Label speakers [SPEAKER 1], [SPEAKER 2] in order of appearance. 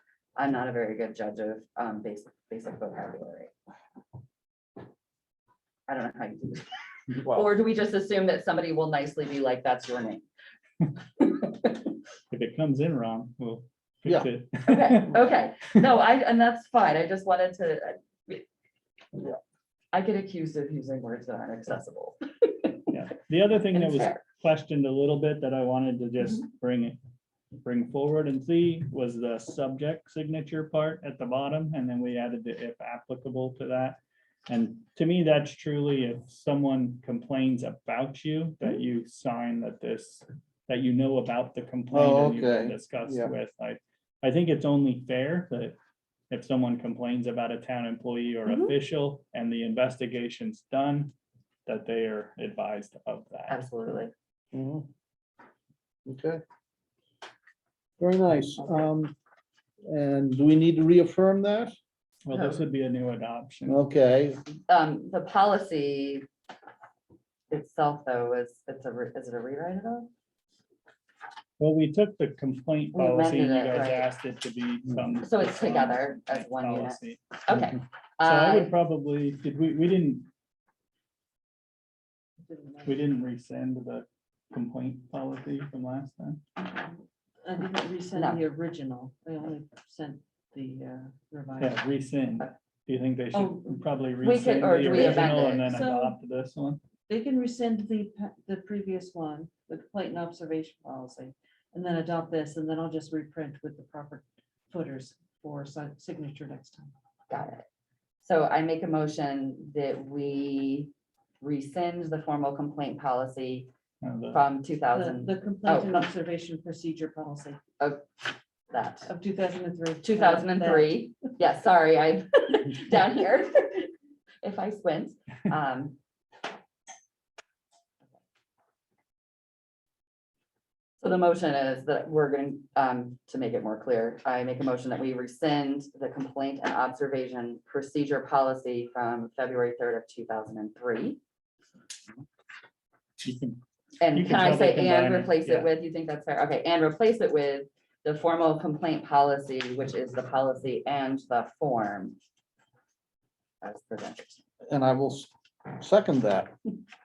[SPEAKER 1] I'm not a very good judge of um basic, basic vocabulary. I don't know how you do this.
[SPEAKER 2] Well,
[SPEAKER 1] Or do we just assume that somebody will nicely be like, that's your name?
[SPEAKER 3] If it comes in wrong, we'll
[SPEAKER 2] Yeah.
[SPEAKER 3] fix it.
[SPEAKER 1] Okay, okay. No, I, and that's fine. I just wanted to. uh,
[SPEAKER 2] Yeah.
[SPEAKER 1] I get accused of using words that aren't accessible.
[SPEAKER 3] Yeah. The other thing
[SPEAKER 1] And
[SPEAKER 3] that was
[SPEAKER 1] fair.
[SPEAKER 3] questioned a little bit that I wanted to just
[SPEAKER 2] Mm-hmm.
[SPEAKER 3] bring it, bring forward and see was the subject signature part at the bottom, and then we added the if applicable to that. And to me, that's truly if someone complains about you,
[SPEAKER 2] Mm-hmm.
[SPEAKER 3] that you sign that this, that you know about the
[SPEAKER 2] Oh,
[SPEAKER 3] complaint and
[SPEAKER 2] okay.
[SPEAKER 3] you discussed
[SPEAKER 2] Yeah.
[SPEAKER 3] with, I, I think it's only fair that if someone complains about a town employee or
[SPEAKER 2] Mm-hmm.
[SPEAKER 1] Mhm.
[SPEAKER 3] official and the investigation's done, that they are advised of that.
[SPEAKER 1] Absolutely.
[SPEAKER 2] mhm. Mm-hmm. Okay. Very nice. Um, and do we need to reaffirm that?
[SPEAKER 3] Well, this would be a new adoption.
[SPEAKER 2] Okay,
[SPEAKER 1] Um, the policy itself, though, is, it's a, re- is it a rewrite at all?
[SPEAKER 3] Well, we took the complaint
[SPEAKER 1] We
[SPEAKER 3] policy and you
[SPEAKER 1] amended it,
[SPEAKER 3] guys
[SPEAKER 1] right.
[SPEAKER 3] asked it to be. some-
[SPEAKER 1] So it's together as
[SPEAKER 3] complaint
[SPEAKER 1] one unit.
[SPEAKER 3] policy.
[SPEAKER 1] Okay.
[SPEAKER 3] Mm-hmm. So I
[SPEAKER 1] Uh,
[SPEAKER 3] would probably, did we, we didn't, we didn't rescind the complaint policy from last time?
[SPEAKER 4] I didn't
[SPEAKER 1] No.
[SPEAKER 4] resend the original, I only sent the uh, revised.
[SPEAKER 3] Yeah, rescind. Do you think they
[SPEAKER 4] Oh,
[SPEAKER 3] should probably
[SPEAKER 1] Uh, we could-
[SPEAKER 3] rescind the
[SPEAKER 1] or do we amend
[SPEAKER 3] original
[SPEAKER 1] it?
[SPEAKER 3] and then
[SPEAKER 4] So-
[SPEAKER 3] adopt this one?
[SPEAKER 4] They can rescind the, pa- the previous one, the complaint and observation policy, and then adopt this, and then I'll just reprint with the proper footers for si- signature next time.
[SPEAKER 1] Got it. So I make a motion that we rescind the formal complaint policy
[SPEAKER 3] Uh, the-
[SPEAKER 1] from two
[SPEAKER 4] The-
[SPEAKER 1] thousand,
[SPEAKER 4] The complaint and
[SPEAKER 1] oh.
[SPEAKER 4] observation procedure policy
[SPEAKER 1] that,
[SPEAKER 4] of two thousand and three.
[SPEAKER 1] two thousand and three. Yeah, sorry, I, down here, if I squint. Um, So the motion is that we're going, um, to make it more clear, I make a motion that we rescind the complaint and observation procedure policy from February third of two thousand and three.
[SPEAKER 3] you can-
[SPEAKER 1] And
[SPEAKER 3] You
[SPEAKER 1] can
[SPEAKER 3] can
[SPEAKER 1] I
[SPEAKER 3] probably
[SPEAKER 1] say and
[SPEAKER 3] combine it,
[SPEAKER 1] replace
[SPEAKER 3] yeah.
[SPEAKER 1] it with, you think that's fair? Okay, and replace it with the formal complaint policy, which is the policy and the form. As presented.
[SPEAKER 2] and I will s- second that.